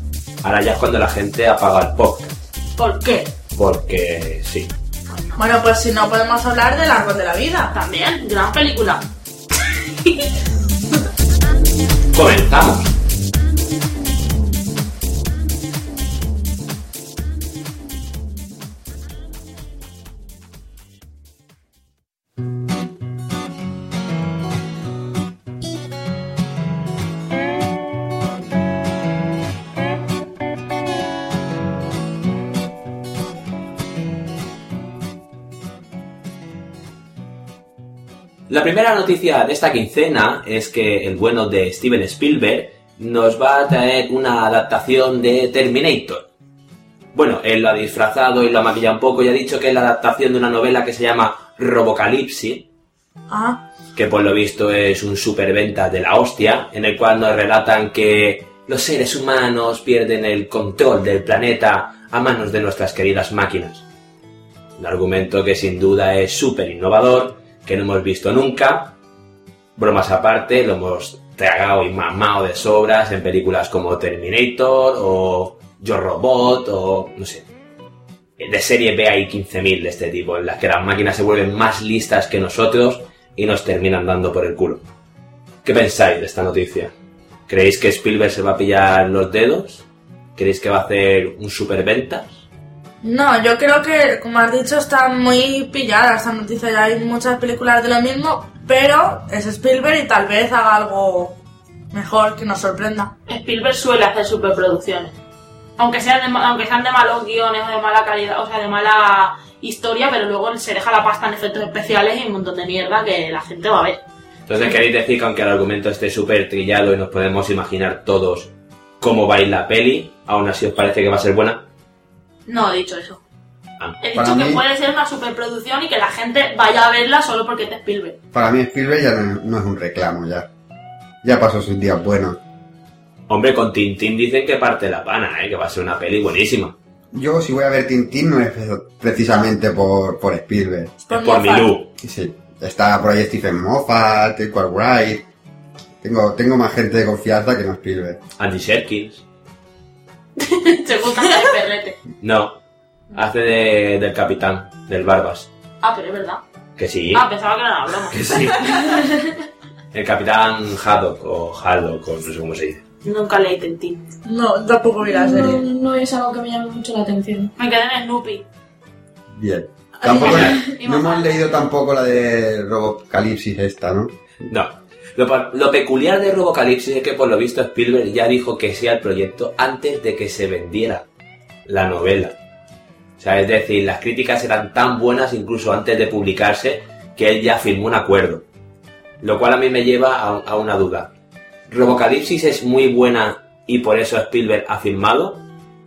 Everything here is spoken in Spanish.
Ahora ya es cuando la gente apaga el podcast. ¿Por qué? Porque sí. Bueno, pues si no podemos hablar del árbol de la vida. También, gran película. Comenzamos. La primera noticia de esta quincena es que el bueno de Steven Spielberg nos va a traer una adaptación de Terminator. Bueno, él lo ha disfrazado y lo ha maquillado un poco y ha dicho que es la adaptación de una novela que se llama Robocalipsis, Ah, que por lo visto es un superventa de la hostia, en el cual nos relatan que los seres humanos pierden el control del planeta a manos de nuestras queridas máquinas. Un argumento que sin duda es súper innovador, que no hemos visto nunca. Bromas aparte, lo hemos tragado y mamado de sobras en películas como Terminator o Yo Robot o no sé. De serie B hay 15.000 de este tipo, en las que las máquinas se vuelven más listas que nosotros y nos terminan dando por el culo. ¿Qué pensáis de esta noticia? ¿Creéis que Spielberg se va a pillar los dedos? ¿Creéis que va a hacer un superventas? no, yo creo que, como has dicho, está muy pillada esta noticia. Ya hay muchas películas de lo mismo, pero es Spielberg y tal vez haga algo mejor que nos sorprenda. Spielberg suele hacer superproducciones. Aunque sean, de, ma- aunque sean de malos guiones o de mala calidad, o sea, de mala historia, pero luego se deja la pasta en efectos especiales y un montón de mierda que la gente va a ver. Entonces queréis decir que aunque el argumento esté súper trillado y nos podemos imaginar todos cómo va a ir la peli, aún así os parece que va a ser buena. No he dicho eso. Ah. He Para dicho que mí- puede ser una superproducción y que la gente vaya a verla solo porque es de Spielberg. Para mí Spielberg ya no, no es un reclamo ya. Ya pasó sus días buenos. Hombre, con Tintín dicen que parte la pana, ¿eh? que va a ser una peli buenísima. Yo si voy a ver Tintín no es precisamente por, por Spielberg. Es Es por Moffat. Milú. Sí. Está por ahí Stephen Moffat, Edward Wright. Tengo, tengo más gente de confianza que no Spielberg. Andy Serkis. Se gusta hacer el perrete. No. Hace de- del capitán, del Barbas. Ah, pero es verdad. Que sí. Ah, pensaba que era una broma. Que sí. El capitán Haddock o Haddock, o no sé cómo se dice. Nunca leí Tintín. No, tampoco vi la No, serie. no es algo que me llame mucho la atención. Me quedé en Snoopy. Bien. Tampoco Y no hemos Moffat. leído tampoco la de Robocalipsis esta, ¿no? No. Lo, pa- lo peculiar de Robocalipsis es que por lo visto Spielberg ya dijo que sí al proyecto antes de que se vendiera la novela. O sea, es decir, las críticas eran tan buenas incluso antes de publicarse que él ya firmó un acuerdo. Lo cual a mí me lleva a, a una duda. ¿Robocalipsis es muy buena y por eso Spielberg ha firmado?